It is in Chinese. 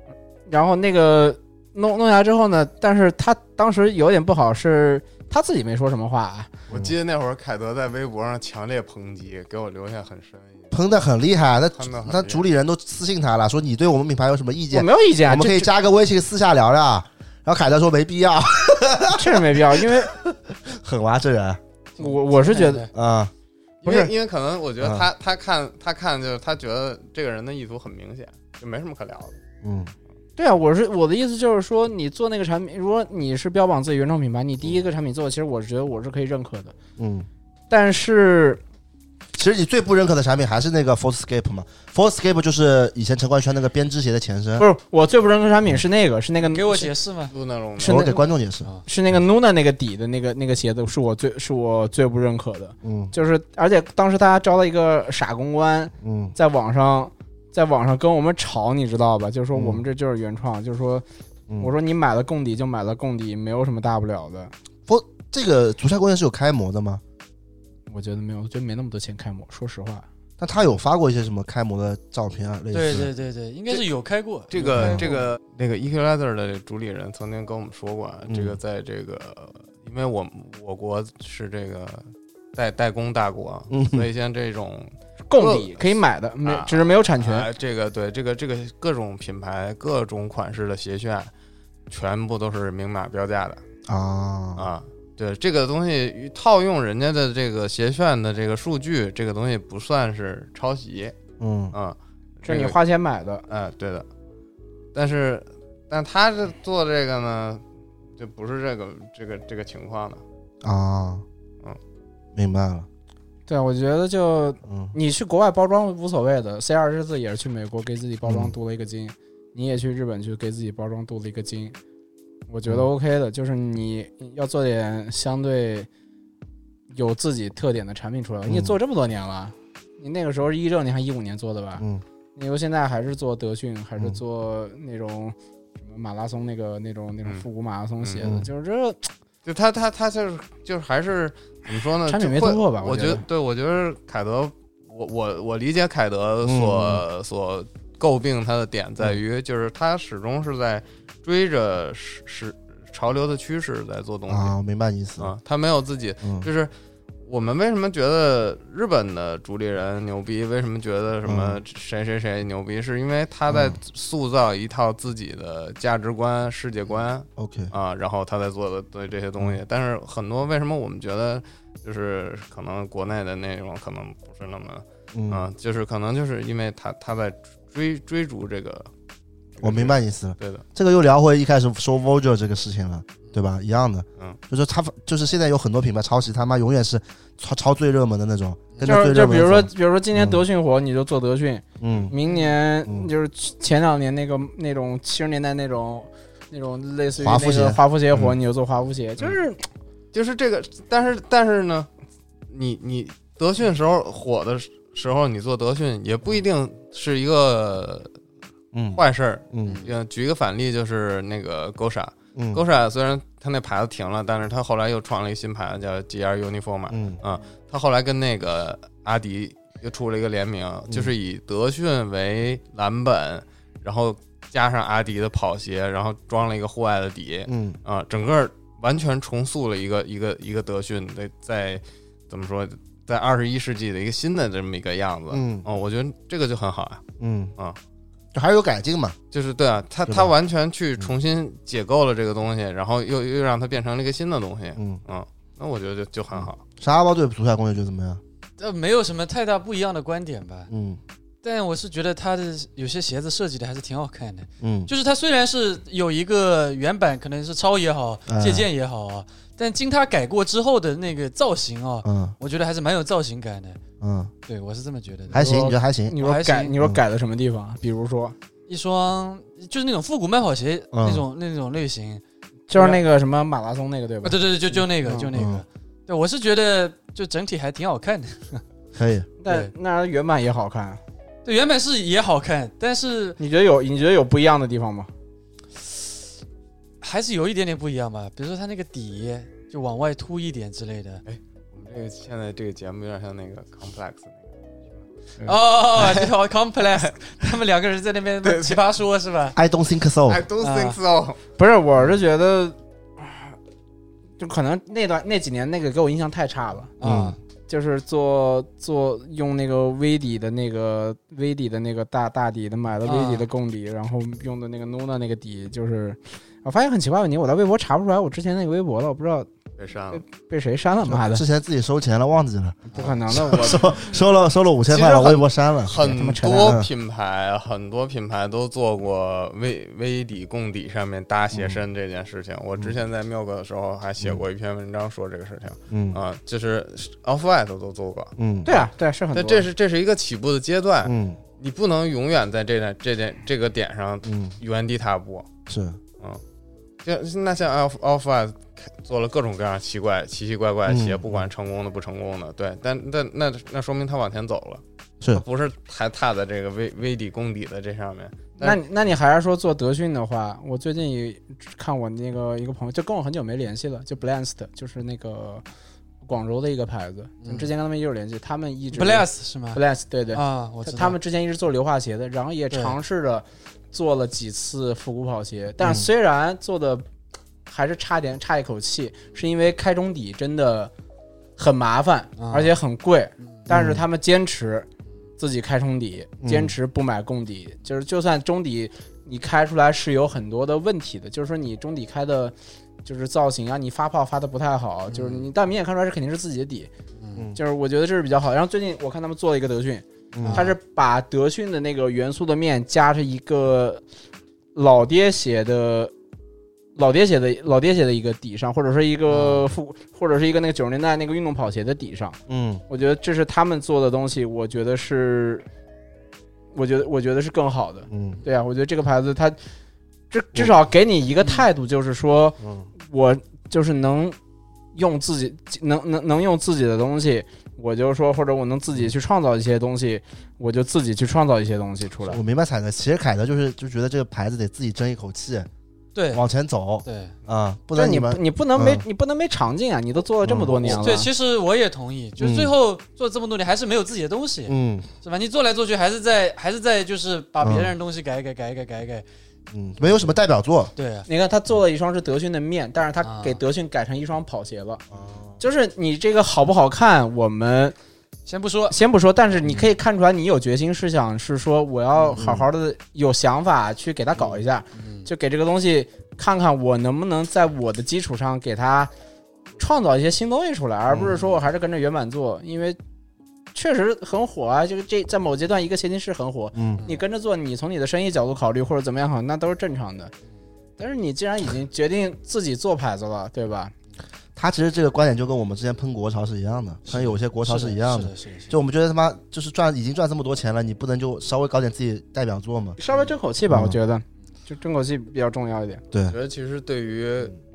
然后那个弄弄下来之后呢，但是他当时有点不好，是他自己没说什么话啊。我记得那会儿凯德在微博上强烈抨击，给我留下很深印象。喷的很厉害，那喷得很厉那害主理人都私信他了，说你对我们品牌有什么意我见？没有意见啊，我们这可以加个微信私下聊聊。啊然后凯德说没必要，确实没必要，因为狠娃这人啊、我我是觉得。嗯因不为是因为可能我觉得嗯他、他看他看就是他觉得这个人的意图很明显，就没什么可聊的。嗯对啊，我是我的意思就是说，你做那个产品，如果你是标榜自己原创品牌，你第一个产品做，其实我是觉得我是可以认可的。嗯。但是其实你最不认可的产品还是那个 Forscape 嘛，Forscape 就是以前陈冠希穿那个编织鞋的前身不。是我最不认可的产品是那个，是那个给我是解释嘛？路那种是我那给观众解释，啊，是那个 Nuna 那个底的那个那个鞋子，是我最是我最不认可的。嗯就是而且当时他招了一个傻公关，嗯在网上在网上跟我们吵，你知道吧？就是说嗯我们这就是原创，就是说嗯，我说你买了供底就买了供底，没有什么大不了的。这个足下工业是有开模的吗？我觉得没有，我觉得没那么多钱开模，说实话。但他有发过一些什么开模的照片啊，类似对对对对，应该是有开过嗯这有开个过这个那个 EQ Leather 的主理人曾经跟我们说过，啊，嗯这个在这个因为我们我国是这个代代工大国，啊嗯所以像这种供底呃可以买的，没啊只是没有产权。啊这个对这个这个各种品牌各种款式的鞋楦，全部都是明码标价的啊，啊。对这个东西套用人家的这个鞋楦的这个数据，这个东西不算是抄袭嗯啊。这是你这个花钱买的，哎，对的，但是但他是做这个呢，就不是这个这个这个情况的。啊，嗯，明白了，对，我觉得就嗯，你去国外包装无所谓的。C 二这次也是去美国给自己包装嗯镀了一个金，你也去日本去给自己包装镀了一个金，我觉得嗯 OK 的。就是你要做点相对有自己特点的产品出来。嗯你也做这么多年了，你那个时候是一六年还一五年做的吧？嗯，你又现在还是做德训，还是嗯做那种什么马拉松那个那种那种嗯复古马拉松鞋子，嗯就是这就他他他就是就是还是怎么说呢？产品就没会突破吧我我觉觉得对，我觉得凯德，我我我理解凯德嗯所、所诟病他的点在嗯于，就是他始终是在追着时时潮流的趋势在做东西啊，我明白你意思，啊他没有自己嗯就是我们为什么觉得日本的主理人牛逼？为什么觉得什么嗯谁谁谁牛逼？是因为他在嗯塑造一套自己的价值观、世界观，OK，嗯啊，然后他在做的对这些东西。但是很多为什么我们觉得就是可能国内的内容可能不是那么嗯，啊，就是可能就是因为他他在追追逐这个。这个我明白你意思了。对的，这个又聊回一开始说 Vogue 这个事情了，对吧？一样的，嗯，就是他就是现在有很多品牌抄袭，他妈永远是抄抄最热门的那种，跟就着是最就热比门的如说走，比如说今年嗯德训火，你就做德训，嗯明年嗯就是前两年那个那种七十年代那种那种类似于华那夫个鞋华夫鞋火，嗯你就做华夫鞋，就是就是这个，但是但是呢，你你德训时候火的时时候，你做德训也不一定是一个嗯坏事儿。嗯嗯，举一个反例，就是那个 Gosha，Gosha 嗯虽然他那牌子停了，但是他后来又创了一新牌子叫 GR Uniform，嗯他后来跟那个阿迪又出了一个联名，嗯就是以德训为蓝本，然后加上阿迪的跑鞋，然后装了一个户外的底，嗯啊，整个完全重塑了一个一个一个德训的在怎么说，在二十一世纪的一个新的这么一个样子。嗯哦，我觉得这个就很好啊，嗯啊，就还是有改进嘛，就是对啊，他对吧嗯他完全去重新解构了这个东西，然后又又让它变成了一个新的东西。嗯，嗯，那我觉得就就很好。沙拉包对足彩攻略觉得怎么样？这没有什么太大不一样的观点吧。嗯但我是觉得它的有些鞋子设计的还是挺好看的，嗯，就是它虽然是有一个原版，可能是抄也好哎，借鉴也好啊，但经它改过之后的那个造型啊，嗯我觉得还是蛮有造型感的。嗯，对我是这么觉得的。还行，你觉得还行？你说还改行你说嗯改的什么地方？比如说一双就是那种复古慢跑鞋、嗯那种那种类型啊就是那个什么马拉松那个对啊，吧？对对对，就就那个、嗯就那嗯个，对我是觉得就整体还挺好看的。可以，但那原版也好看，对，原版是也好看，但是你觉得有你觉得有不一样的地方吗？还是有一点点不一样吧。比如说它那个底就往外凸一点之类的。嗯我们这个现在这个节目有点像那个 Complex 那嗯哦哦哦，这好 complex，他 们两个人在那边奇葩说是吧？ I don't think so 个。。I 啊 don't think think so。不是，我是觉得，啊就可能那段那几年那个给我印象太差了。嗯啊、就是做做用那个微底的那个微底的那个大大底的买了啊微底的供底，然后用的那个 Nuna 那个底，就是我发现很奇怪的问题，我在微博查不出来我之前那个微博了，我不知道别删了。被谁删了，妈的，之前自己收钱了，忘记了，不可能的，我收收了收了五千块了，其实很微博删了。很么扯淡多嗯品牌，很多品牌都做过微微底供底上面搭鞋身这件事情。嗯我之前在 Milk 的时候还写过一篇文章说这个事情、嗯啊，就是 Off White 都做过。嗯， 对啊，对，是很多，但这是这是一个起步的阶段，嗯你不能永远在这点这点这个点上嗯原地踏步。是就那像 Off Off White 做了各种各样奇怪奇奇怪怪的鞋，嗯不管成功的不成功的，对，但但那那说明他往前走了，是他不是还踏在这个微微底供底的这上面。那你那你还是说做德训的话，我最近也看我那个一个朋友，就跟我很久没联系了，就 Blanced，就是那个广州的一个牌子，嗯之前跟他们也有联系，他们一嗯直 b l e s s 是吗？ Blanced，对对，啊，我知道他们之前一直做硫化鞋的，然后也对尝试着做了几次复古跑鞋，但嗯是虽然做的还是差点差一口气，是因为开中底真的很麻烦，啊而且很贵，嗯但是他们坚持自己开中底，嗯坚持不买供底，就是就算中底你开出来是有很多的问题的，就是说你中底开的。就是造型啊，你发泡发的不太好，就是嗯你，但明显看出来是肯定是自己的底，嗯就是我觉得这是比较好。然后最近我看他们做了一个德训，嗯它是把德训的那个元素的面加上一个老爹写的。老爹写的老爹写的一个底上，或者说一个复，或者是一个那个九十年代那个运动跑鞋的底上，嗯我觉得这是他们做的东西，我觉得是，我觉得我觉得是更好的。嗯对啊，我觉得这个牌子它至至少给你一个态度，就是说嗯我就是能用自己能能能用自己的东西，我就说或者我能自己去创造一些东西，我就自己去创造一些东西出来。我明白凯德，其实凯德就是就觉得这个牌子得自己争一口气，对往前走对啊，不但然你们你不能没、嗯你不能没长进啊！你都做了这么多年了，哦对，其实我也同意，就是最后做这么多年还是没有自己的东西，嗯是吧？你做来做去还是在还是在就是把别人的东西改一改改一改改一改，嗯，没有什么代表作，对啊，你看他做了一双是德训的面，但是啊他给德训改成一双跑鞋了。哦就是你这个好不好看，我们先不说，先不说，但是你可以看出来，你有决心是想是说我要好好的有想法去给他搞一下，嗯，就给这个东西看看我能不能在我的基础上给他创造一些新东西出来，而不是说我还是跟着原版做，因为确实很火啊，这个这在某阶段一个鞋琴是很火，嗯你跟着做，你从你的生意角度考虑或者怎么样好，那都是正常的。但是你既然已经决定自己做牌子了，对吧？他其实这个观点就跟我们之前喷国潮是一样的，喷有些国潮是一样的，的。是的，是的就我们觉得他妈就是赚已经赚这么多钱了，你不能就稍微搞点自己代表作吗？稍微争口气吧，嗯我觉得，就争口气比较重要 一点。对我，觉得其实对于